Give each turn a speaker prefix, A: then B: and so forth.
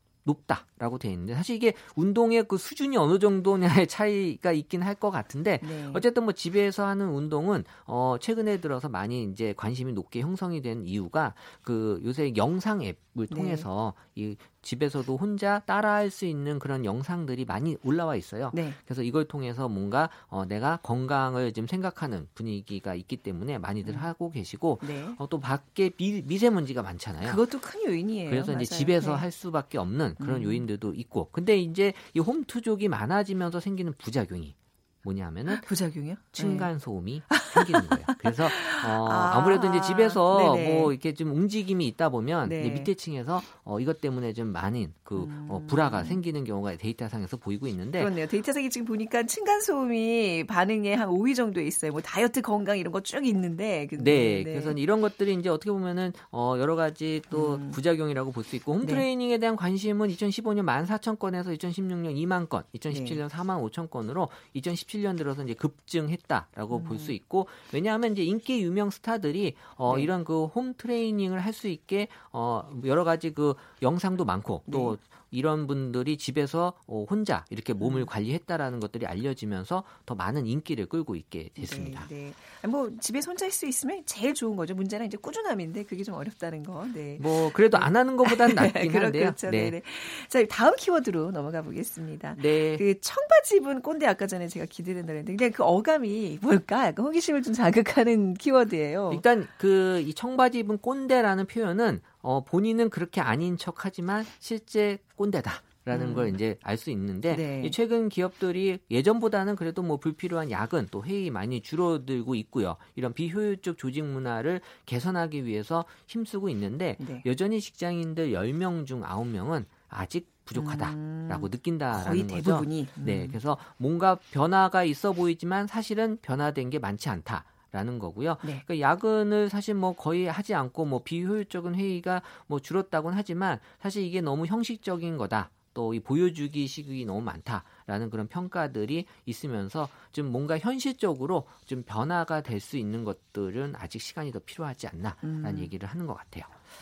A: 높다라고 돼 있는데 사실 이게 운동의 그 수준이 어느 정도냐의 차이가 있긴 할 것 같은데 네. 어쨌든 뭐 집에서 하는 운동은 어 최근에 들어서 많이 이제 관심이 높게 형성이 된 이유가 그 요새 영상 앱을 네. 통해서 네. 이 집에서도 혼자 따라할 수 있는 그런 영상들이 많이 올라와 있어요. 네. 그래서 이걸 통해서 뭔가 어, 내가 건강을 좀 생각하는 분위기가 있기 때문에 많이들 음. 하고 계시고 네. 어, 또 밖에 미, 미세먼지가 많잖아요.
B: 그것도 큰 요인이에요.
A: 그래서
B: 맞아요.
A: 이제 집에서 네. 할 수밖에 없는 그런 음. 요인들도 있고, 근데 이제 이 홈투족이 많아지면서 생기는 부작용이 뭐냐면은
B: 부작용이요?
A: 층간 소음이 네. 생기는 거예요. 그래서 어, 아, 무래도 이제 집에서 네네. 뭐 이렇게 좀 움직임이 있다 보면 네. 밑에 층에서 어, 이것 때문에 좀 많은 그 어, 음. 어, 불화가 생기는 경우가 데이터상에서 보이고 있는데
B: 그렇네요. 데이터상에 지금 보니까 층간 소음이 반응에 한 5위 정도에 있어요. 뭐 다이어트 건강 이런 거 쭉
A: 있는데 네, 네, 그래서 이런 것들이 이제 어떻게 보면은 어, 여러 가지 또 음. 부작용이라고 볼 수 있고 홈 네. 트레이닝에 대한 관심은 2015년 14,000건에서 2016년 2만 건, 2017년 4만 5천 건으로 2017년 들어서 이제 급증했다라고 음. 볼수 있고 왜냐하면 이제 인기 유명 스타들이 어, 네. 이런 그 홈 트레이닝을 할 수 있게 어, 여러 가지 그 영상도 많고 또 네. 이런 분들이 집에서 어, 혼자 이렇게 몸을 음. 관리했다라는 것들이 알려지면서 더 많은 인기를 끌고 있게 됐습니다.
B: 네, 네. 뭐 집에서 혼자 할 수 있으면 제일 좋은 거죠. 문제는 이제 꾸준함인데 그게 좀 어렵다는 거. 네.
A: 뭐 그래도 안 하는 것보다는 낫긴 한데요.
B: 그렇죠. 네. 네. 자 다음 키워드로 넘어가 보겠습니다. 네. 그 청바지 입은 꼰대 아까 전에 제가 기대된다 그랬는데 그냥 그 어감이 뭘까? 약간 호기심을 좀 자극하는 키워드예요.
A: 일단 그 이 청바지 입은 꼰대라는 표현은 어, 본인은 그렇게 아닌 척 하지만 실제 꼰대다. 라는 음. 걸 이제 알 수 있는데 네. 최근 기업들이 예전보다는 그래도 뭐 불필요한 야근 또 회의 많이 줄어들고 있고요. 이런 비효율적 조직 문화를 개선하기 위해서 힘쓰고 있는데 네. 여전히 직장인들 10명 중 9명은 아직 부족하다라고 음. 느낀다라는 거의
B: 대부분이.
A: 거죠. 네, 음. 그래서 뭔가 변화가 있어 보이지만 사실은 변화된 게 많지 않다. 라는 거고요. 네. 그러니까 야근을 사실 뭐 거의 하지 않고 뭐 비효율적인 회의가 뭐 줄었다고는 하지만 사실 이게 너무 형식적인 거다. 또 이 보여주기 식이 너무 많다라는 그런 평가들이 있으면서 좀 뭔가 현실적으로 좀 변화가 될 수 있는 것들은 아직 시간이 더 필요하지 않나라는 음. 얘기를 하는 것 같아요.